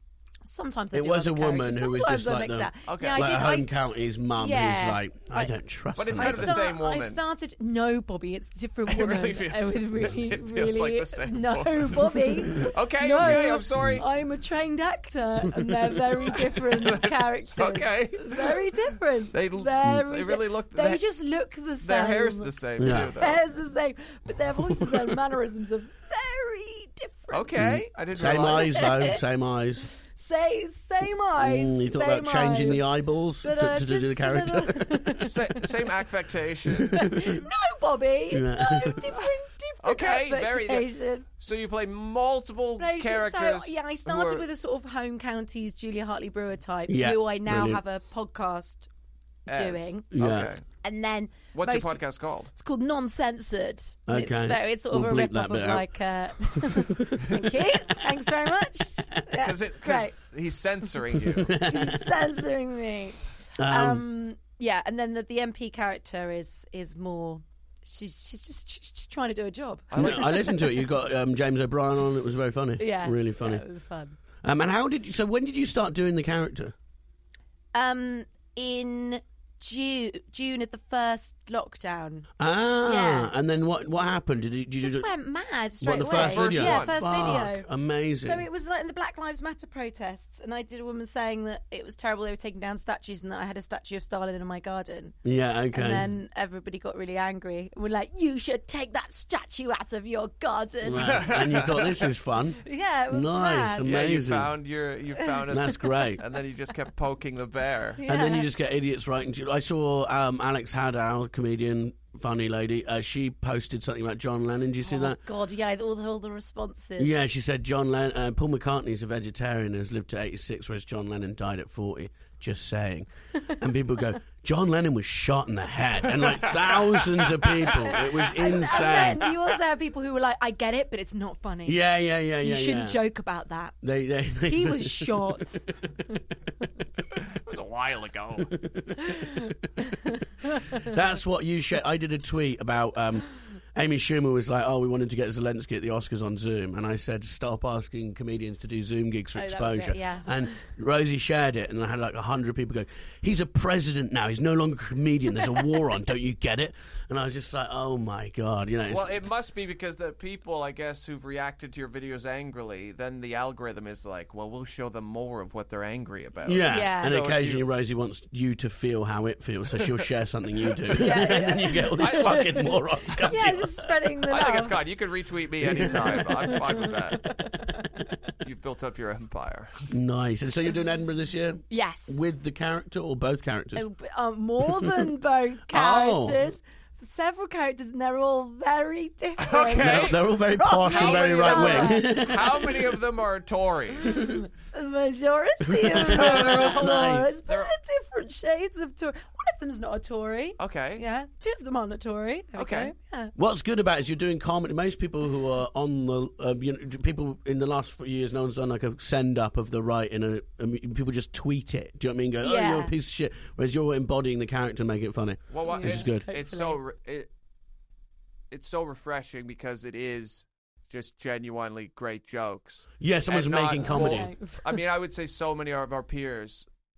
Sometimes I It do was a other woman characters. who was Sometimes just I like mix the- up. Okay. Yeah, I like did. home I, county's mum who's Yeah. like, I, don't trust But it's them. kind of the start- same I woman. started. No, Bobby, it's a different It woman. really feels- I was really, it feels like really- the same No, woman. Bobby. Okay, no, okay, I'm sorry. I'm a trained actor, and they're very different characters. Okay. very different. They l- very they really di- look- They their- just look the same. Their hair's the same Yeah. too, though. Hair's the same, but their voices and mannerisms are very different. Okay, I didn't Same realize. eyes though, same eyes. Say, same eyes. Mm, you thought same about changing eyes. the eyeballs But, to, uh, to do the just a character. little- Sa- same affectation. no, Bobby. Yeah. No, different, different. Okay, very di- affectation. so you play multiple No, so- characters. So, yeah, I who started are- with a sort of home counties Julia Hartley Brewer type, Yeah, who I now brilliant. have a podcast S. doing. Yeah. Okay. And then What's your most- podcast called? It's called non-censored. And It's, Okay. very, it's sort We'll of a bleep rip that off bit of out. like. Uh, thank you. Thanks very much. Yeah, Because great. he's censoring you. He's censoring me. Um, yeah, and then the, the MP character is is more. She's she's just she's just trying to do a job. No, I listened to it. You got um, James O'Brien on. It was very funny. Yeah, really funny. Yeah, it was fun. Um, and how did you? So when did you start doing the character? Um, in June June of the first lockdown, Ah, Yeah. and then what? What happened? Did you? Did you just do- went mad straight what, the away. first video? Yeah, one? first Fuck, video. Amazing. So it was like in the Black Lives Matter protests, and I did a woman saying that it was terrible they were taking down statues, and that I had a statue of Stalin in my garden. yeah. Okay. And then everybody got really angry. We're like, "You should take that statue out of your garden." Wow. and you thought this was fun. Yeah, it was Yeah, Nice. mad. you Amazing. found your you found it. That's great. And then you just kept poking the bear. And then you just get idiots writing to you. I saw um, Alex Hadow, comedian, funny lady. Uh, she posted something about John Lennon. Do you see Oh, that? God, yeah, all the, all the responses. Yeah, she said John Lennon. Uh, Paul McCartney's a vegetarian has lived to 86, whereas John Lennon died at 40. Just saying. And people go, John Lennon was shot in the head. And like thousands of people. It was And insane. then you also have people who were like, I get it, but it's not funny. Yeah, yeah, yeah, yeah. you shouldn't yeah. joke about that. They, they, they- He was shot. It was a while ago. That's what you shared. I did a tweet about um, Amy Schumer was like, "Oh, we wanted to get Zelensky at the Oscars on Zoom," and I said, "Stop asking comedians to do Zoom gigs for Oh, that was exposure." it, yeah. And Rosie shared it, and I had like hundred people go, "He's a president now. He's no longer a comedian. There's a war on. Don't you get it?" And I was just like, "Oh my god!" You know, it's, Well, it must be because the people, I guess, who've reacted to your videos angrily, then the algorithm is like, well, we'll show them more of what they're angry about. yeah. Yeah. And So if occasionally, you- Rosie wants you to feel how it feels, so she'll share something you do, Yeah, and then you get all these fucking morons. can't Yeah, you? just spreading the love. I think it's fine. You can retweet me anytime. I'm fine with that. You've built up your empire. Nice. And so you're doing Edinburgh this year Yes. with the character or both characters? Uh, b- uh, more than both Oh. characters. Several characters, and they're all very different. Okay. They're, they're all very posh and How very many right of wing. them- How many of them are Tories? The majority of them they're are all- Tories, but They're- they're different shades of Tory. One of them's not a Tory. Okay. Yeah, two of them aren't a Tory. There we Okay. go. Yeah. What's good about it is you're doing comedy. Most people who are on the uh, you know, people in the last few years, no one's done like a send up of the right, and a, I mean, people just tweet it. Do you know what I mean? Go, oh, you're a Yeah. piece of shit. Whereas you're embodying the character, and making it funny. Well, what, Which it's, is good. It's so re- it, it's so refreshing because it is just genuinely great jokes. Yeah, someone's and not making comedy. woke. I mean, I would say so many of our peers.